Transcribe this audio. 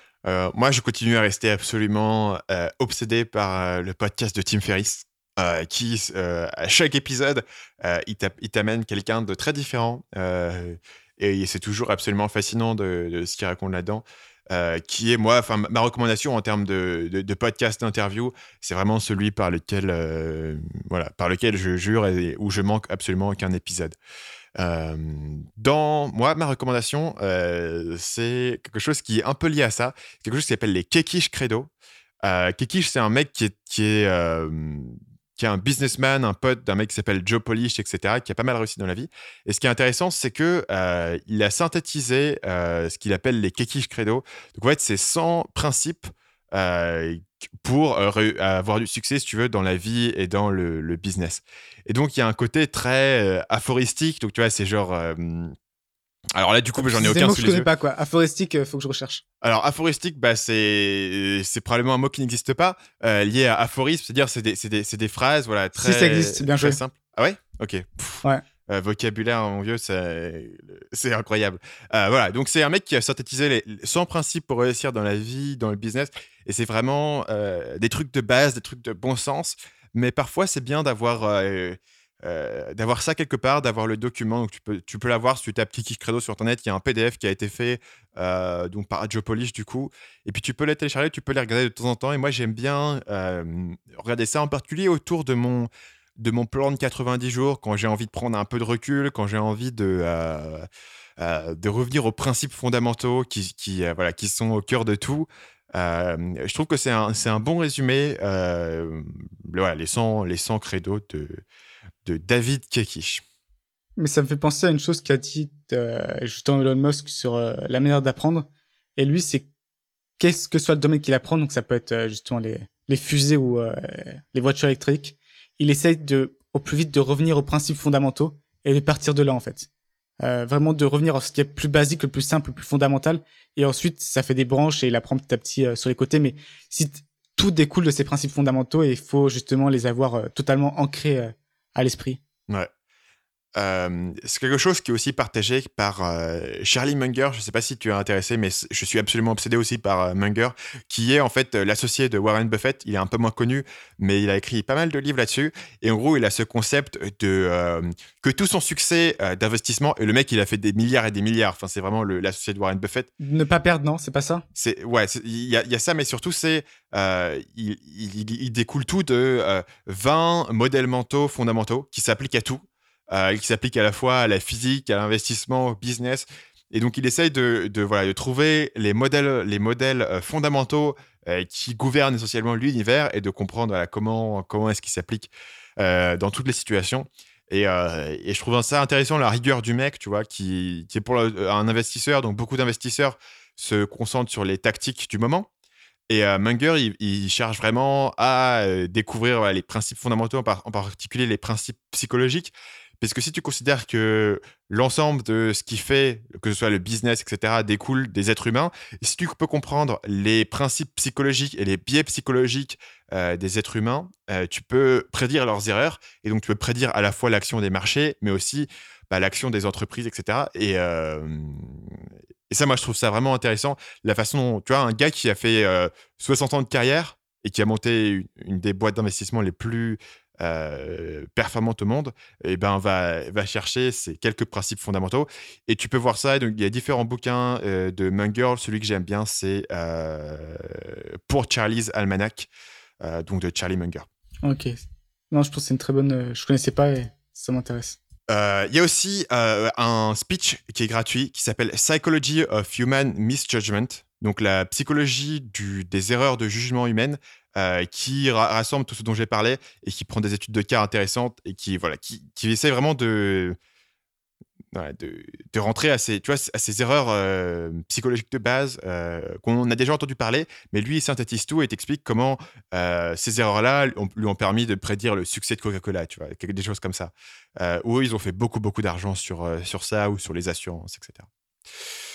Euh, moi, je continue à rester absolument euh, obsédé par euh, le podcast de Tim Ferriss, qui, à chaque épisode, il t'a- il t'amène quelqu'un de très différent. et c'est toujours absolument fascinant de, de ce qu'il raconte là-dedans. Euh, qui est, moi, enfin, ma- ma recommandation en termes de, podcast d'interview, c'est vraiment celui par lequel, euh, voilà, par lequel je jure et où je manque absolument aucun épisode. Euh, dans moi, ma recommandation, c'est quelque chose qui est un peu lié à ça. Quelque chose qui s'appelle les Kekish Credo. Euh, Kekish, c'est un mec qui est, qui est un businessman, un pote d'un mec qui s'appelle Joe Polish, etc., qui a pas mal réussi dans la vie. Et ce qui est intéressant, c'est que euh, il a synthétisé euh, ce qu'il appelle les Kekish Credo. Donc en fait, c'est 100 principes euh, pour avoir du succès, si tu veux, dans la vie et dans le, business. Et donc, il y a un côté très aphoristique. Donc, tu vois, c'est genre. Euh, alors là, du coup, j'en ai aucun mots que je connais yeux. pas quoi. Aphoristique, euh, faut que je recherche. Alors, aphoristique, bah, c'est c'est probablement un mot qui n'existe pas, euh, lié à aphorisme, c'est-à-dire c'est des, c'est des, des phrases, voilà, très, ça existe, bien très joué. simples. Ah ouais? Ok. Pff. Ouais. Euh, vocabulaire, mon vieux, c'est incroyable. Euh, voilà, donc c'est un mec qui a synthétisé les 100 principes pour réussir dans la vie, dans le business, et c'est vraiment euh, des trucs de base, des trucs de bon sens, mais parfois c'est bien d'avoir euh, d'avoir ça quelque part, d'avoir le document. Donc tu peux, tu peux l'avoir si tu tapes Kiki Credo sur internet. Il y a un PDF qui a été fait euh, donc par Joe Polish du coup. Et puis tu peux les télécharger, tu peux les regarder de temps en temps. Et moi j'aime bien euh, regarder ça en particulier autour de mon de mon plan de 90 jours quand j'ai envie de prendre un peu de recul, quand j'ai envie de euh, euh, de revenir aux principes fondamentaux qui qui voilà qui sont au cœur de tout. Je trouve que c'est un, un bon résumé. Voilà, les 100 les 100 credos de David Kekish. Mais ça me fait penser à une chose qu'a dit euh, justement Elon Musk sur euh, la manière d'apprendre. Et lui, c'est qu'est-ce que soit le domaine qu'il apprend. Donc ça peut être euh, justement les, les fusées ou les voitures électriques. Il essaye de au plus vite de revenir aux principes fondamentaux et de partir de là en fait. Vraiment de revenir à ce qui est plus basique, le plus simple, le plus fondamental. Et ensuite, ça fait des branches et il apprend petit à petit sur les côtés. Mais si tout découle de ces principes fondamentaux et il faut justement les avoir totalement ancrés à l'esprit. Ouais. Euh, c'est quelque chose qui est aussi partagé par euh, Charlie Munger. Je ne sais pas si tu es intéressé, mais je suis absolument obsédé aussi par euh, Munger, qui est en fait l'associé de Warren Buffett. Il est un peu moins connu, mais il a écrit pas mal de livres là-dessus. Et en gros, il a ce concept de que tout son succès d'investissement, et le mec, il a fait des milliards et des milliards. Enfin, c'est vraiment l'associé de Warren Buffett. Ne pas perdre, non, c'est pas ça? C'est ouais, il y, a- il y a ça, mais surtout c'est il, il- il- il découle tout de euh, 20 modèles mentaux fondamentaux qui s'appliquent à tout, euh, qui s'appliquent à la fois à la physique, à l'investissement, au business. Et donc il essaye de, de, voilà de trouver les modèles les modèles euh, fondamentaux euh, qui gouvernent essentiellement l'univers et de comprendre voilà, comment comment est-ce qu'ils s'appliquent euh, dans toutes les situations. Et, et je trouve ça intéressant la rigueur du mec, tu vois, qui, qui est pour un investisseur. Donc beaucoup d'investisseurs se concentre sur les tactiques du moment. Et Munger, il, cherche vraiment à découvrir les principes fondamentaux, en particulier les principes psychologiques. Parce que si tu considères que l'ensemble de ce qui fait, que ce soit le business, etc., découle des êtres humains, si tu peux comprendre les principes psychologiques et les biais psychologiques euh, des êtres humains, euh, tu peux prédire leurs erreurs. Et donc, tu peux prédire à la fois l'action des marchés, mais aussi bah, l'action des entreprises, etc. Et, euh, et ça, moi, je trouve ça vraiment intéressant. La façon tu vois, un gars qui a fait euh, 60 ans de carrière et qui a monté une des boîtes d'investissement les plus euh, performantes au monde, et ben, va, va chercher ces quelques principes fondamentaux. Et tu peux voir ça. Donc, il y a différents bouquins euh, de Munger. Celui que j'aime bien, c'est euh, Pour Charlie's Almanac, donc de Charlie Munger. Ok. Non, je pense que c'est une très bonne. Je connaissais pas et ça m'intéresse. Il y a aussi un speech qui est gratuit qui s'appelle Psychology of Human Misjudgment, donc la psychologie du, des erreurs de jugement humaine, euh, qui ra- rassemble tout ce dont j'ai parlé et qui prend des études de cas intéressantes et qui, voilà, qui, qui essaie vraiment de, de, de rentrer à ces, tu vois, à ces erreurs euh, psychologiques de base euh, qu'on a déjà entendu parler, mais lui, il synthétise tout et t'explique comment ces erreurs-là lui ont permis de prédire le succès de Coca-Cola, tu vois, des choses comme ça. Où ils ont fait beaucoup, beaucoup d'argent sur, sur ça ou sur les assurances, etc.